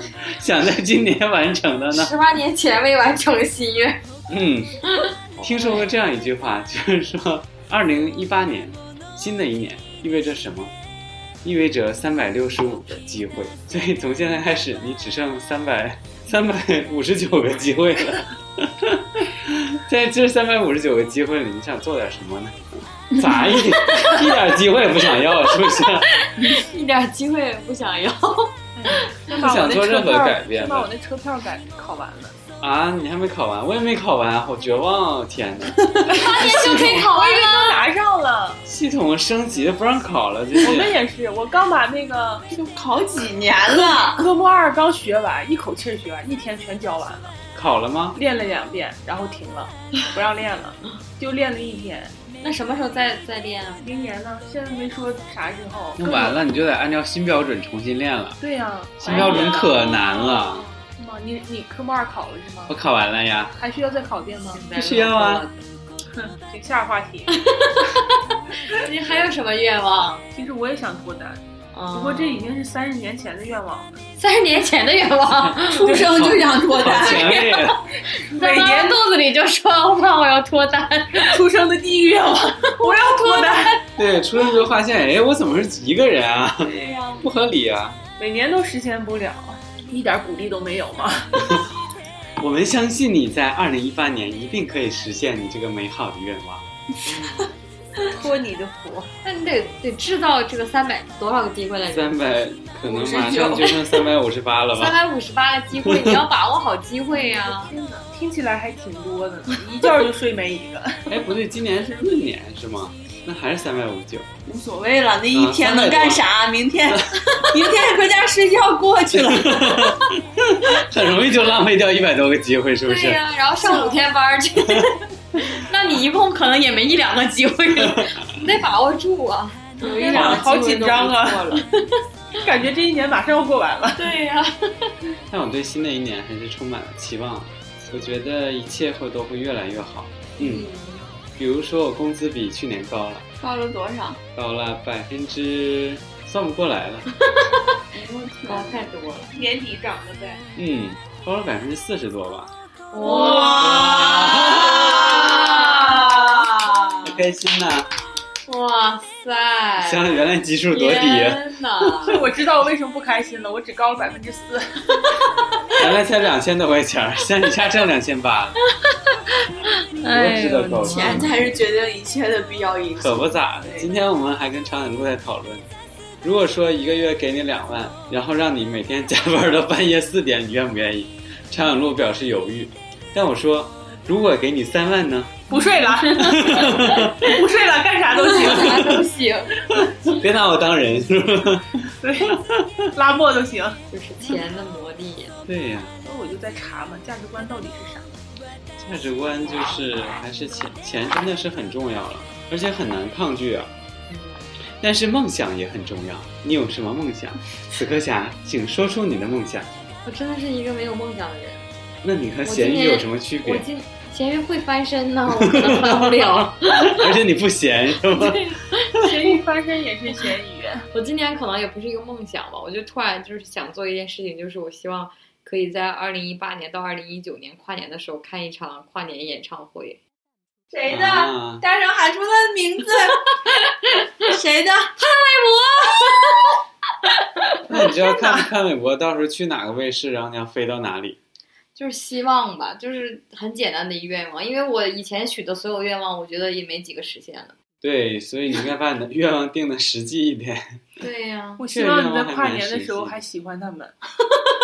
想在今年完成的呢？十八年前未完成心愿，嗯， 听说过这样一句话，就是说，二零一八年，新的一年意味着什么？意味着三百六十五个机会，所以从现在开始，你只剩三百三百五十九个机会了。 在这三百五十九个机会里，你想做点什么呢？咋一点 一点机会也不想要，是不是？一点机会也不想要。不想做任何改变把我的那车票改考完了，啊！你还没考完，我也没考完，好绝望、哦！天哪！八年就可以考完了。拿上了。系统升级不让考了，这是我们也是，我刚把那个这个好几年了，科目二刚学完，一口气儿学完，一天全教完了，考了吗？练了两遍，然后停 了，不让练了，就练了一天。那什么时候再再练啊？明年呢？现在没说啥时候。那完了，你就得按照新标准重新练了。对呀、哎新标准可难了，是吗？你你科目二考了是吗我？考完了呀。还需要再考一遍吗？不需要啊。请下话题。你还有什么愿望？其实我也想脱单，不不过嗯这已经是三十年前的愿望了。三十年前的愿望，出生就想脱好单，强烈！在妈妈肚子里就说：“妈，我要脱单。出生的第一愿 望，我要脱单。对，出生之后发现，哎，我怎么是一个人啊？ 对呀、不合理啊！每年都实现不了，一点鼓励都没有吗？ 我们相信你在二零一八年一定可以实现你这个美好的愿望。托你的福，”那你得得制造这个三百多少个机会来着？三百可能马上就剩三百五十八了三吧？百五十八个机会，你要把握好机会呀、天哪，听起来还挺多的呢，一觉就睡没一个，哎，不对，今年是闰年是吗？那还是三百五十九。 无所谓了。那一天能干啥？明天，明天回家睡觉过去了。很容易就浪费掉一百多个机 会，是不对是？呀、然后上五天班儿去， 那你一共可能也没一两个 机会了，你得把握住啊。有一两两个个哎好紧张啊！ 感觉这一年马上要过完了，对呀、但我对新的一年还是充满了期望，我觉得一切会都会越来越好。嗯，比如说我工资比去年高了，高了多少？高了百分之算不过来了，哎高太多了。年底涨的呗。嗯，高了百分之四十多吧，哇！开心呐、哇塞！想哎想原来基数多低，啊天哪！所以我知道我为什么不开心了，我只高了百分之四，原来才两千多块钱儿，现在一下挣两千八了，多值得高兴！哎钱才是决定一切的必要因素。可不咋的，今天我们还跟长颈鹿在讨论，如果说一个月给你两万，然后让你每天加班到半夜四点，你愿不愿意？长颈鹿表示犹豫，但我说，如果给你三万呢？ 不睡了， 不睡了，干啥都行，啥都行，别拿我当人，是吧？ 对， 拉磨都行。就是钱的魔力。对呀、那我就在查嘛，价值观到底是啥？ 价值观就是还是钱，钱真的是很重要了，而且很难抗拒啊。嗯但是梦想也很重要，你有什么梦想？死磕侠，请说出你的梦想。我真的是一个没有梦想的人。那你和咸鱼有什么区我别？今咸鱼会翻身呢，我可能翻不了。 而且你不咸是吗？咸鱼翻身也是咸鱼，我今年可能也不是一个梦想吧，我就突然就是想做一件事情，就是我希望可以在二零一八年到二零一九年跨年的时候看一场跨年演唱会。谁的？啊大声喊出他的名字。 谁的？ 那你就要看看韦伯到时候去哪个卫视，然后你要飞到哪里。就是希望吧，就是很简单的一愿望，因为我以前许的所有愿望，我觉得也没几个实现了。对，所以你应该把你的愿望定的实际一点。对呀、 我希望你在跨年的时候还喜欢他们。